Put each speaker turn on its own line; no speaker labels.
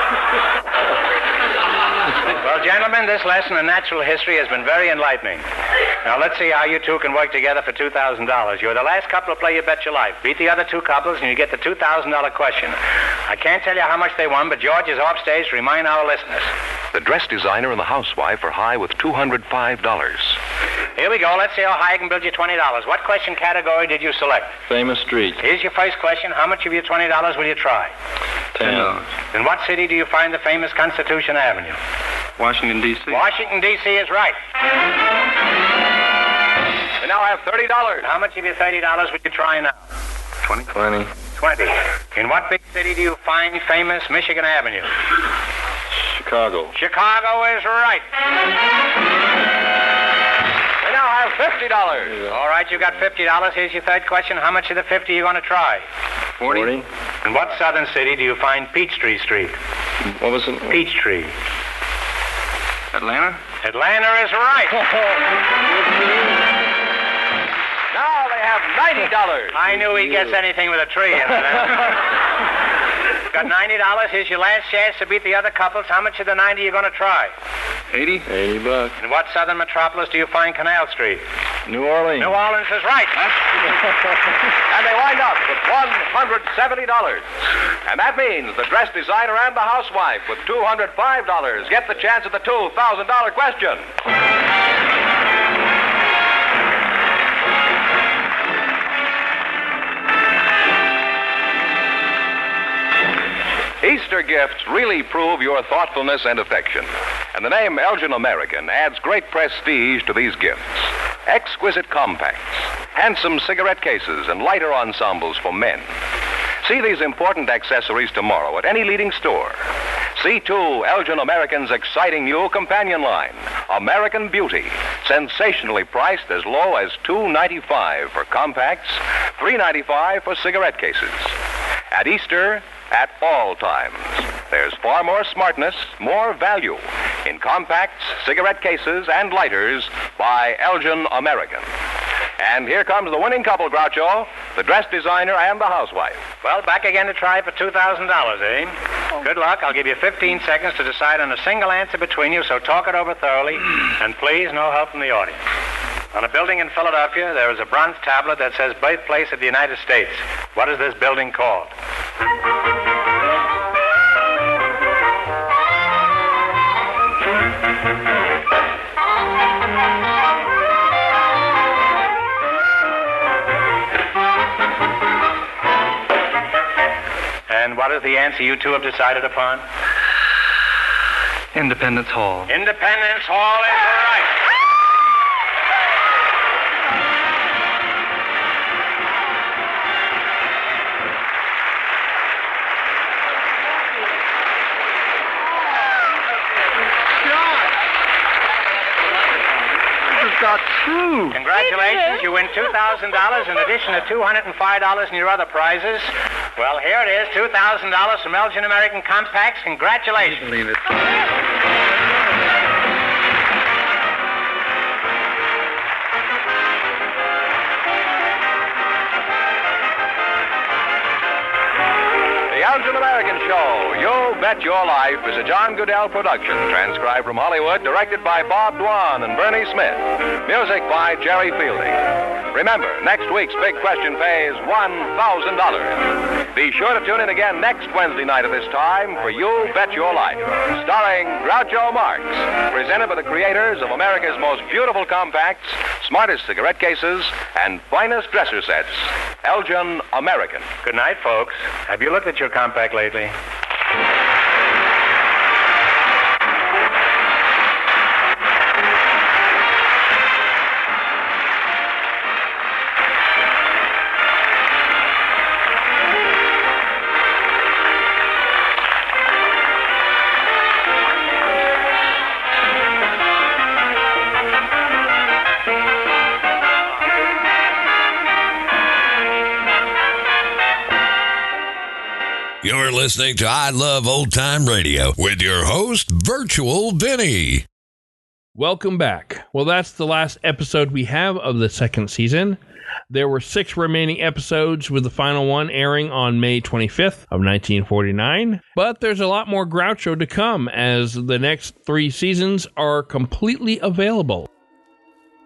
Well, gentlemen, this lesson in natural history has been very enlightening. Now, let's see how you two can work together for $2,000. You're the last couple to play You Bet Your Life. Beat the other two couples, and you get the $2,000 question. I can't tell you how much they won, but George is off stage to remind our listeners.
The dress designer and the housewife are high with $205.
Here we go. Let's see how high I can build you $20. What question category did you select?
Famous street.
Here's your first question. How much of your $20 will you try?
$10.
In what city do you find the famous Constitution Avenue?
Washington, D.C.
Washington, D.C. is right.
We now have $30.
How much of your $30 would you try now?
Twenty. Twenty.
20. In what big city do you find famous Michigan Avenue?
Chicago.
Chicago is right.
We now have $50.
All right, you got $50. Here's your third question. How much of the 50 are you going to try?
Forty.
In what southern city do you find Peachtree Street?
What was it?
Peachtree.
Atlanta?
Atlanta is right.
Now they have $90.
I knew he'd gets anything with a tree in it. Got $90. Here's your last chance to beat the other couples. How much of the 90 are you going to try?
80?
Eighty bucks.
In what southern metropolis do you find Canal Street?
New Orleans.
New Orleans is right.
And they wind up with $170. And that means the dress designer and the housewife with $205 get the chance at the $2,000 question. Easter gifts really prove your thoughtfulness and affection. And the name Elgin American adds great prestige to these gifts. Exquisite compacts, handsome cigarette cases, and lighter ensembles for men. See these important accessories tomorrow at any leading store. See, too, Elgin American's exciting new companion line, American Beauty, sensationally priced as low as $2.95 for compacts, $3.95 for cigarette cases. At Easter, at all times, there's far more smartness, more value in compacts, cigarette cases, and lighters by Elgin American. And here comes the winning couple, Groucho, the dress designer and the housewife.
Well, back again to try for $2,000, eh? Good luck. I'll give you 15 seconds to decide on a single answer between you, so talk it over thoroughly. And please, no help from the audience. On a building in Philadelphia, there is a bronze tablet that says Birthplace of the United States. What is this building called? What is the answer you two have decided upon?
Independence Hall.
Independence Hall is right.
This got two.
Congratulations. You win $2,000 in addition to $205 in your other prizes. Well, here it is $2,000 from Elgin American Compacts. Congratulations.
Believe it.
The Elgin American Show, You Bet Your Life, is a John Guedel production, transcribed from Hollywood, directed by Bob Dwan and Bernie Smith. Music by Jerry Fielding. Remember, next week's big question pays $1,000. Be sure to tune in again next Wednesday night at this time for You Bet Your Life, starring Groucho Marx, presented by the creators of America's most beautiful compacts, smartest cigarette cases, and finest dresser sets, Elgin American.
Good night, folks. Have you looked at your compact lately?
Listening to I Love Old Time Radio with your host, Virtual Vinny.
Welcome back. Well, that's the last episode we have of the second season. There were six remaining episodes, with the final one airing on May 25th of 1949. But there's a lot more Groucho to come, as the next three seasons are completely available.